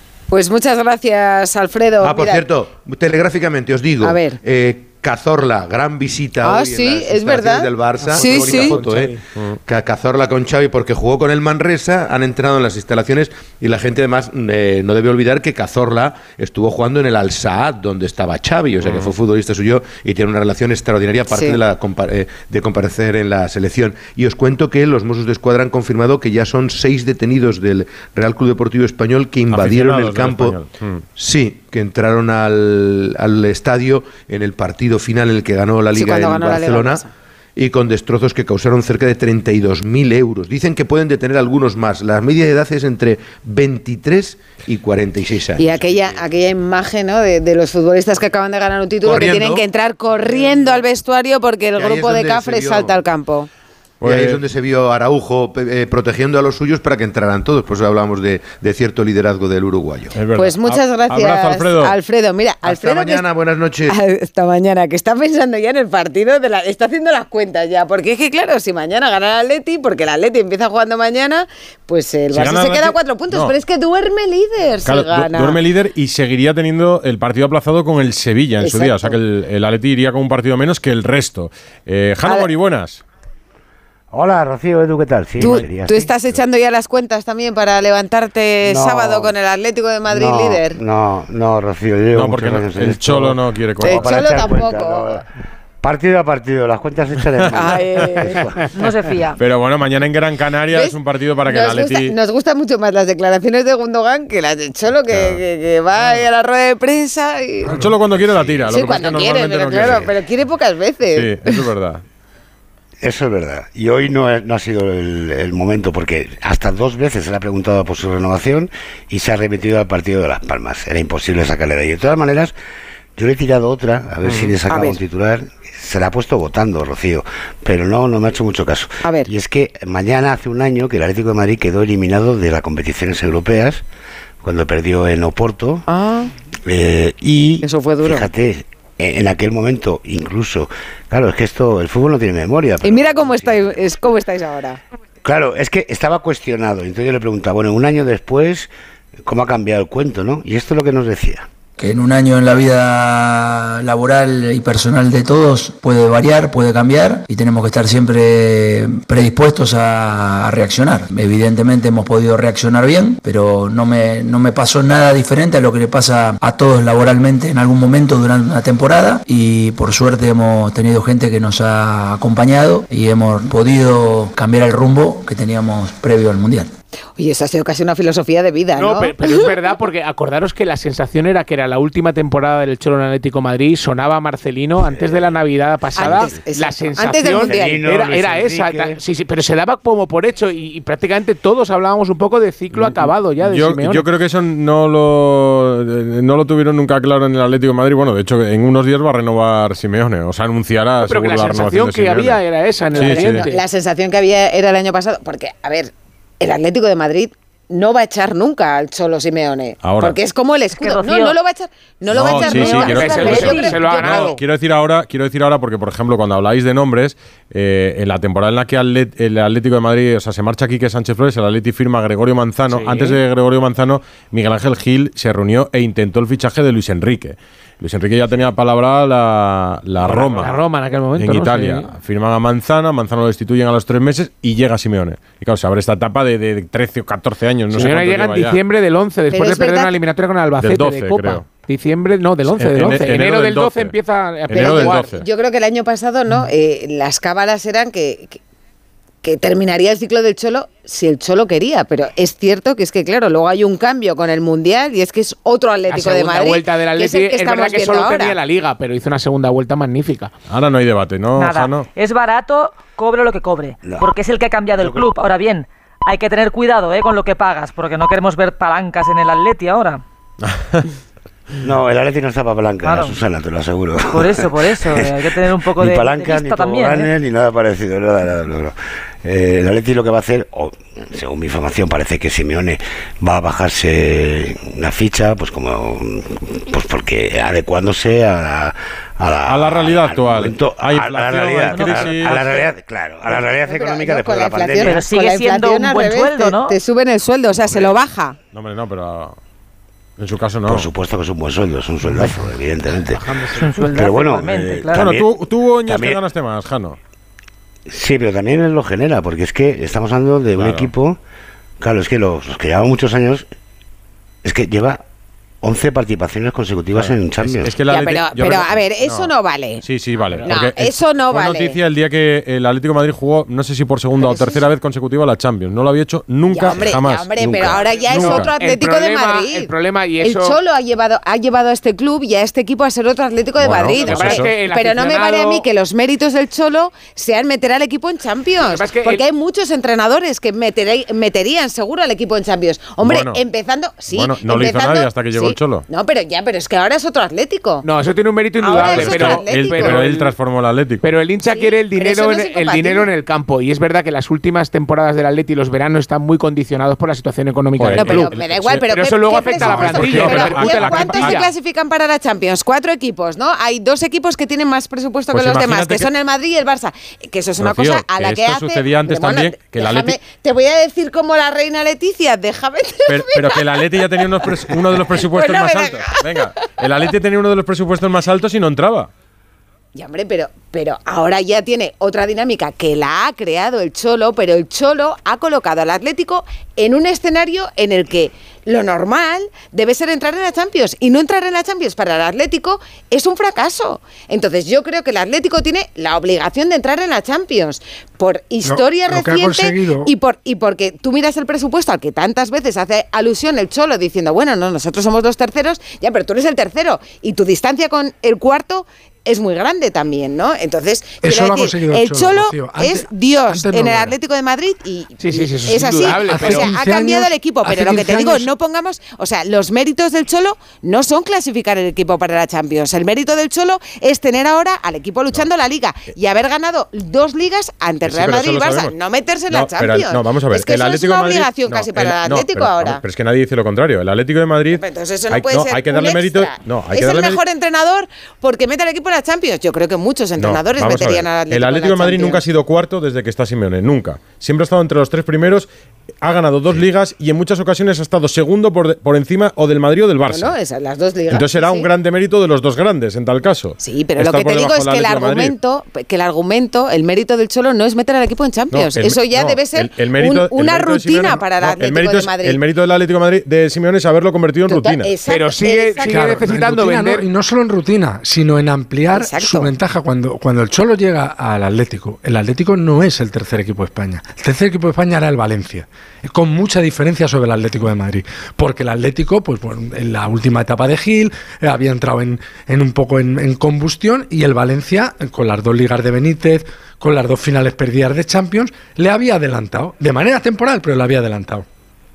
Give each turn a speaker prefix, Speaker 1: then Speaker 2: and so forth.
Speaker 1: Pues muchas gracias, Alfredo.
Speaker 2: Ah, por
Speaker 1: Mira,
Speaker 2: cierto, telegráficamente os digo.
Speaker 1: A ver.
Speaker 2: eh, Cazorla, gran visita
Speaker 1: Ah,
Speaker 2: hoy
Speaker 1: sí,
Speaker 2: en las
Speaker 1: es verdad.
Speaker 2: del Barça.
Speaker 1: Sí,
Speaker 2: Qué bonita
Speaker 1: sí.
Speaker 2: foto, ¿eh? Ca- Cazorla con Xavi porque jugó con el Manresa, han entrado en las instalaciones y la gente además eh, no debe olvidar que Cazorla estuvo jugando en el Al Saad donde estaba Xavi, o sea que fue futbolista suyo y tiene una relación extraordinaria aparte
Speaker 1: Sí.
Speaker 2: de la eh, de comparecer en la selección. Y os cuento que los Mossos de Escuadra han confirmado que ya son seis detenidos del Real Club Deportivo Español que invadieron el
Speaker 3: Aficionados
Speaker 2: campo.
Speaker 3: Mm.
Speaker 2: Sí, que entraron al, al estadio en el partido final en el que ganó la
Speaker 1: Sí,
Speaker 2: Liga
Speaker 1: cuando
Speaker 2: en
Speaker 1: ganó la Liga
Speaker 2: Barcelona. Y con destrozos que causaron cerca de 32.000 euros. Dicen que pueden detener algunos más. La media de edad es entre 23 y 46 años.
Speaker 1: Y aquella, aquella imagen ¿no? de, de los futbolistas que acaban de ganar un título
Speaker 2: Corriendo.
Speaker 1: que tienen que entrar corriendo al vestuario porque el grupo de Cafres salta al campo.
Speaker 2: Y ahí
Speaker 3: Pues-
Speaker 2: es donde se vio Araujo eh, protegiendo a los suyos para que entraran todos. Por eso hablamos de, de cierto liderazgo del uruguayo.
Speaker 1: Pues muchas gracias,
Speaker 2: Abrazo, Alfredo.
Speaker 1: Mira,
Speaker 2: Hasta
Speaker 1: Alfredo. que
Speaker 2: mañana, buenas noches.
Speaker 1: Hasta mañana, que está pensando ya en el partido, de la, está haciendo las cuentas ya. Porque es que, claro, si mañana gana el Atleti, porque el Atleti empieza jugando mañana, pues el Barça se queda a cuatro puntos.
Speaker 3: no.
Speaker 1: Pero es que duerme líder
Speaker 3: Claro,
Speaker 1: si
Speaker 3: du-
Speaker 1: gana.
Speaker 3: duerme líder y seguiría teniendo el partido aplazado con el Sevilla en su día. O sea que el, el Atleti iría con un partido menos que el resto. Eh, Jano
Speaker 1: Ale-
Speaker 3: Mori, buenas.
Speaker 4: Hola, Rocío, Edu, ¿qué tal? Sí,
Speaker 1: ¿Tú,
Speaker 4: Madrid,
Speaker 1: tú
Speaker 4: sí.
Speaker 1: estás echando ya las cuentas también para levantarte
Speaker 4: No.
Speaker 1: sábado con el Atlético de Madrid
Speaker 4: no,
Speaker 1: líder.
Speaker 4: No, no, Rocío, yo llevo
Speaker 3: No, porque no- el
Speaker 4: esto.
Speaker 3: Cholo no quiere
Speaker 4: Como
Speaker 1: El
Speaker 4: para
Speaker 1: Cholo
Speaker 4: cuenta,
Speaker 1: tampoco.
Speaker 4: no. Partido a partido, las cuentas hechas de.
Speaker 1: Ay,
Speaker 5: No se fía.
Speaker 3: Pero bueno, mañana en Gran Canaria
Speaker 1: ¿Ves?
Speaker 3: es un partido para que el
Speaker 1: Nos, gusta,
Speaker 3: Atleti...
Speaker 1: nos gustan mucho más las declaraciones de Gundogan que las de Cholo, que, que- que va ahí a la rueda de prensa y...
Speaker 3: El Cholo cuando quiere la tira. lo
Speaker 1: Sí,
Speaker 3: que pasa es
Speaker 1: cuando quiere, pero
Speaker 3: no
Speaker 1: claro,
Speaker 3: quiere.
Speaker 1: pero quiere pocas veces.
Speaker 3: Sí, eso es verdad.
Speaker 4: Eso es verdad. Y hoy no, es- no ha sido el, el momento porque hasta dos veces se le ha preguntado por su renovación y se ha remitido al partido de Las Palmas. Era imposible sacarle de ahí. De todas maneras, yo le he tirado otra, a ver si le
Speaker 1: A
Speaker 4: sacaba
Speaker 1: ver.
Speaker 4: un titular. Se la ha puesto votando, Rocío, pero no, no me ha hecho mucho caso.
Speaker 1: A ver.
Speaker 4: Y es que mañana hace un año que el Atlético de Madrid quedó eliminado de las competiciones europeas cuando perdió en Oporto.
Speaker 1: Ah,
Speaker 4: Eh, y
Speaker 1: Eso fue duro.
Speaker 4: Fíjate, en aquel momento incluso, claro, es que esto, el fútbol no tiene memoria.
Speaker 1: y mira cómo estáis, es, cómo estáis ahora.
Speaker 4: Claro, es que estaba cuestionado. Entonces yo le preguntaba, bueno, un año después, ¿cómo ha cambiado el cuento, no? Y esto es lo que nos decía.
Speaker 6: Que en un año en la vida laboral y personal de todos puede variar, puede cambiar y tenemos que estar siempre predispuestos a, reaccionar. Evidentemente hemos podido reaccionar bien, pero no me, no me pasó nada diferente a lo que le pasa a todos laboralmente en algún momento durante una temporada y por suerte hemos tenido gente que nos ha acompañado y hemos podido cambiar el rumbo que teníamos previo al Mundial.
Speaker 1: Oye, eso ha sido casi una filosofía de vida, ¿no?
Speaker 7: No, pe- pero, es verdad porque acordaros que la sensación era que era la última temporada del Cholo en Atlético Madrid, sonaba Marcelino antes de la Navidad pasada.
Speaker 1: Antes,
Speaker 7: la
Speaker 1: antes del
Speaker 7: sensación
Speaker 1: Mundial.
Speaker 7: era, esa. Sí, sí, pero se daba como por hecho y, y prácticamente todos hablábamos un poco de ciclo acabado ya de
Speaker 3: Yo,
Speaker 7: Simeone.
Speaker 3: yo creo que eso no lo, eh, no lo tuvieron nunca claro en el Atlético de Madrid. Bueno, de hecho, en unos días va a renovar Simeone. O sea, anunciará
Speaker 7: pero que
Speaker 3: seguro
Speaker 7: la
Speaker 3: renovación
Speaker 7: sensación que había era esa en el
Speaker 3: Sí.
Speaker 1: La sensación que había era el año pasado, porque, a ver, el Atlético de Madrid no va a echar nunca al Cholo Simeone.
Speaker 3: Ahora.
Speaker 1: Porque es como el escudo. No, no lo va a echar. No, lo va a echar
Speaker 3: sí, sí,
Speaker 1: nunca.
Speaker 3: quiero-
Speaker 7: Que se lo-
Speaker 1: Yo
Speaker 7: se-
Speaker 1: creo-
Speaker 7: se lo ha
Speaker 1: yo creo-
Speaker 7: ganado.
Speaker 3: No, quiero decir ahora, quiero decir ahora porque por ejemplo cuando habláis de nombres, eh, en la temporada en la que Atlet- el Atlético de Madrid, o sea, se marcha Quique Sánchez Flores, el Atleti firma a Gregorio Manzano.
Speaker 7: Sí.
Speaker 3: Antes de Gregorio Manzano, Miguel Ángel Gil se reunió e intentó el fichaje de Luis Enrique. Luis Enrique ya tenía palabra la, la Roma.
Speaker 7: La Roma en aquel momento.
Speaker 3: en
Speaker 7: ¿no?
Speaker 3: Italia.
Speaker 7: Sí.
Speaker 3: Firman a Manzano, Manzano lo destituyen a los tres meses y llega Simeone. Y claro, se abre esta etapa de, de 13 o 14 años. No
Speaker 7: Simeone llega en
Speaker 3: lleva ya.
Speaker 7: diciembre del 11, después de perder una eliminatoria con el Albacete
Speaker 3: Del 12,
Speaker 7: de Copa.
Speaker 3: creo.
Speaker 7: Diciembre, no, del 11,
Speaker 3: En-
Speaker 7: del
Speaker 3: en-
Speaker 7: 11.
Speaker 3: enero
Speaker 7: Enero,
Speaker 3: del
Speaker 7: del 12,
Speaker 3: 12.
Speaker 7: empieza a
Speaker 3: Enero del
Speaker 7: jugar.
Speaker 3: 12.
Speaker 1: Yo creo que el año pasado, ¿no? Eh, las cábalas eran que, que, que terminaría el ciclo del Cholo si el Cholo quería. Pero es cierto que es que, claro, luego hay un cambio con el Mundial y es que es otro
Speaker 7: La
Speaker 1: Atlético de
Speaker 7: segunda
Speaker 1: Madrid.
Speaker 7: vuelta del
Speaker 1: que es el que
Speaker 7: verdad que solo
Speaker 1: ahora.
Speaker 7: tenía la Liga, pero hizo una segunda vuelta magnífica.
Speaker 3: Ahora no hay debate, ¿no,
Speaker 5: Nada.
Speaker 3: Jano?
Speaker 5: Es barato, cobre lo que cobre. Porque es el que ha cambiado el club. Ahora bien, hay que tener cuidado ¿eh? con lo que pagas, porque no queremos ver palancas en el Atleti ahora.
Speaker 4: No, el Atleti no está para palanca,
Speaker 5: Claro.
Speaker 4: Susana, te lo aseguro.
Speaker 5: Por eso, por eso. hay que tener un poco
Speaker 4: ni
Speaker 5: de, de
Speaker 4: palanca,
Speaker 5: vista
Speaker 4: ni
Speaker 5: también. ¿eh?
Speaker 4: toboganes, ni nada parecido. Nada, nada, no, no. Eh, el Atleti lo que va a hacer, o, según mi información, parece que Simeone va a bajarse la ficha, pues como pues porque adecuándose a la, a la,
Speaker 3: A la realidad
Speaker 4: al
Speaker 3: actual.
Speaker 4: momento-
Speaker 3: Hay
Speaker 4: a, la realidad,
Speaker 3: hay
Speaker 4: a la-
Speaker 3: crisis.
Speaker 4: a la realidad, claro, a la realidad
Speaker 1: Pero,
Speaker 4: económica
Speaker 1: no,
Speaker 4: después de la pandemia.
Speaker 5: Pero sigue siendo un buen
Speaker 1: revés,
Speaker 5: sueldo,
Speaker 1: te-
Speaker 5: ¿no?
Speaker 1: Te suben el sueldo, o sea, se lo baja.
Speaker 3: No, hombre, no, pero en su caso no.
Speaker 4: Por supuesto que es un buen sueldo, es un sueldazo, evidentemente.
Speaker 5: Es un sueldazo
Speaker 4: Pero bueno, eh,
Speaker 5: claro.
Speaker 3: Bueno,
Speaker 4: también-
Speaker 3: tú, tú que
Speaker 4: también-
Speaker 3: ganaste más, Jano.
Speaker 4: Sí, pero también él lo genera, porque es que estamos hablando de un equipo, claro, es que los, los que llevan muchos años, es que lleva 11 participaciones consecutivas en Champions.
Speaker 3: Es que el
Speaker 1: Ya, pero,
Speaker 3: yo
Speaker 1: pero
Speaker 3: creo-
Speaker 1: a ver, eso no, vale.
Speaker 3: Sí, sí, vale.
Speaker 1: No, eso no
Speaker 3: fue
Speaker 1: vale.
Speaker 3: noticia el día que el Atlético de Madrid jugó, no sé si por segunda o tercera vez consecutiva la Champions. No lo había hecho nunca,
Speaker 1: Ya, hombre, ya,
Speaker 3: jamás.
Speaker 1: hombre,
Speaker 3: nunca.
Speaker 1: pero ahora ya es otro Atlético
Speaker 7: El problema-
Speaker 1: de Madrid.
Speaker 7: el problema y
Speaker 1: El
Speaker 7: eso-
Speaker 1: Cholo ha llevado, ha llevado a este club y a este equipo a ser otro Atlético de
Speaker 3: Bueno,
Speaker 1: Madrid.
Speaker 3: pues
Speaker 1: hombre.
Speaker 3: eso.
Speaker 7: que el
Speaker 1: pero no me vale a mí que los méritos del Cholo sean meter al equipo en Champions.
Speaker 7: pasa es que
Speaker 1: porque
Speaker 7: el-
Speaker 1: hay muchos entrenadores que meteré- meterían seguro al equipo en Champions. Hombre,
Speaker 3: Bueno.
Speaker 1: empezando. Sí,
Speaker 3: Bueno, no lo hizo nadie hasta que llegó. El Cholo.
Speaker 1: No, pero ya, pero es que ahora es otro Atlético.
Speaker 7: No, eso tiene un mérito indudable, pero,
Speaker 1: Atlético.
Speaker 3: Él- pero él transformó el Atlético.
Speaker 7: Pero el hincha quiere el dinero,
Speaker 1: no
Speaker 7: en, el dinero en el campo. Y es verdad que las últimas temporadas del Atleti y los veranos están muy condicionados por la situación económica del
Speaker 1: No, pero
Speaker 7: club.
Speaker 1: me da igual, pero,
Speaker 7: Pero
Speaker 1: ¿qué-
Speaker 7: eso luego afecta a la plantilla,
Speaker 1: Pero,
Speaker 7: repercute
Speaker 1: ¿y
Speaker 7: en la
Speaker 1: ¿Cuántos se clasifican para la Champions? Cuatro equipos, ¿no? Hay dos equipos que tienen más presupuesto
Speaker 3: Pues
Speaker 1: que los demás, que,
Speaker 3: que-
Speaker 1: son el Madrid y el Barça. Que eso es una
Speaker 3: Rocío,
Speaker 1: cosa a la que hace...
Speaker 3: sucedía antes
Speaker 1: Pero bueno,
Speaker 3: también, que el
Speaker 1: déjame-
Speaker 3: Atleti-
Speaker 1: Te voy a decir como la reina Leticia, déjame...
Speaker 3: Pero, pero que el Atleti ya tenía uno de los presupuestos Más altos. Venga, el Atleti tenía uno de los presupuestos más altos y no entraba.
Speaker 1: Ya, hombre, pero, pero ahora ya tiene otra dinámica que la ha creado el Cholo, pero el Cholo ha colocado al Atlético en un escenario en el que lo normal debe ser entrar en la Champions. Y no entrar en la Champions para el Atlético es un fracaso. Entonces yo creo que el Atlético tiene la obligación de entrar en la Champions por historia
Speaker 8: lo ha
Speaker 1: reciente y por y porque tú miras el presupuesto al que tantas veces hace alusión el Cholo diciendo, bueno, no, nosotros somos los terceros, ya, pero tú eres el tercero y tu distancia con el cuarto es muy grande también, ¿no? Entonces,
Speaker 8: Eso lo
Speaker 1: decir,
Speaker 8: el
Speaker 1: el
Speaker 8: Cholo,
Speaker 1: Cholo
Speaker 8: Rocío. Antes-
Speaker 1: es Dios
Speaker 8: no
Speaker 1: en el
Speaker 8: era.
Speaker 1: Atlético de Madrid y
Speaker 7: Sí, sí, sí, eso es
Speaker 1: es así. o sea, ha
Speaker 8: 15
Speaker 1: cambiado
Speaker 8: años-
Speaker 1: el equipo, pero lo que te
Speaker 8: 15
Speaker 1: digo,
Speaker 8: años-
Speaker 1: no pongamos, o sea, los méritos del Cholo no son clasificar el equipo para la Champions. El mérito del Cholo es tener ahora al equipo luchando la liga y haber ganado dos ligas ante el Real Madrid y Barça, no meterse en
Speaker 3: No,
Speaker 1: la Champions.
Speaker 3: el- no, vamos a ver.
Speaker 1: Es que
Speaker 3: el Atlético
Speaker 1: es una
Speaker 3: Madrid-
Speaker 1: obligación
Speaker 3: no,
Speaker 1: casi para el
Speaker 3: no,
Speaker 1: Atlético
Speaker 3: pero,
Speaker 1: ahora.
Speaker 3: vamos, pero es que nadie dice lo contrario. El Atlético de Madrid.
Speaker 1: Entonces eso no
Speaker 3: hay,
Speaker 1: puede ser
Speaker 3: hay que darle mérito. No, hay
Speaker 1: es
Speaker 3: que darle
Speaker 1: el
Speaker 3: mérito-
Speaker 1: mejor entrenador porque mete al equipo la Champions. Yo creo que muchos
Speaker 3: No,
Speaker 1: entrenadores
Speaker 3: a
Speaker 1: meterían al Atlético
Speaker 3: El Atlético de Madrid
Speaker 1: Champions.
Speaker 3: nunca ha sido cuarto desde que está Simeone, nunca. Siempre ha estado entre los tres primeros, ha ganado dos ligas y en muchas ocasiones ha estado segundo por, de- por encima o del Madrid o del Barça.
Speaker 1: No, no, esas las dos ligas.
Speaker 3: Entonces será
Speaker 1: sí,
Speaker 3: un gran demérito de los dos grandes en tal caso.
Speaker 1: Sí, pero lo que te digo es que el argumento, que el argumento, el mérito del Cholo no es meter al equipo en Champions.
Speaker 3: No, el-
Speaker 1: Eso ya
Speaker 3: no,
Speaker 1: debe ser
Speaker 3: el- el mérito-
Speaker 1: un-
Speaker 3: el
Speaker 1: una
Speaker 3: mérito
Speaker 1: rutina
Speaker 3: Simeone-
Speaker 1: para el
Speaker 3: no,
Speaker 1: Atlético
Speaker 3: mérito
Speaker 1: de
Speaker 3: es-
Speaker 1: Madrid.
Speaker 3: El mérito del Atlético de Madrid de Simeone es haberlo convertido en
Speaker 1: Total,
Speaker 3: rutina.
Speaker 1: exacto,
Speaker 7: Pero sigue, sigue
Speaker 8: Claro,
Speaker 7: necesitando
Speaker 8: rutina
Speaker 7: vender.
Speaker 8: no, y no solo en rutina, sino en ampliar
Speaker 1: Exacto.
Speaker 8: su ventaja. Cuando, cuando el Cholo llega al Atlético, el Atlético no es el tercer equipo de España. El tercer equipo de España era el Valencia, con mucha diferencia sobre el Atlético de Madrid. Porque el Atlético, pues bueno, en la última etapa de Gil, eh, había entrado en, un poco en, en combustión, y el Valencia, eh, con las dos ligas de Benítez, con las dos finales perdidas de Champions, le había adelantado, de manera temporal, pero le había adelantado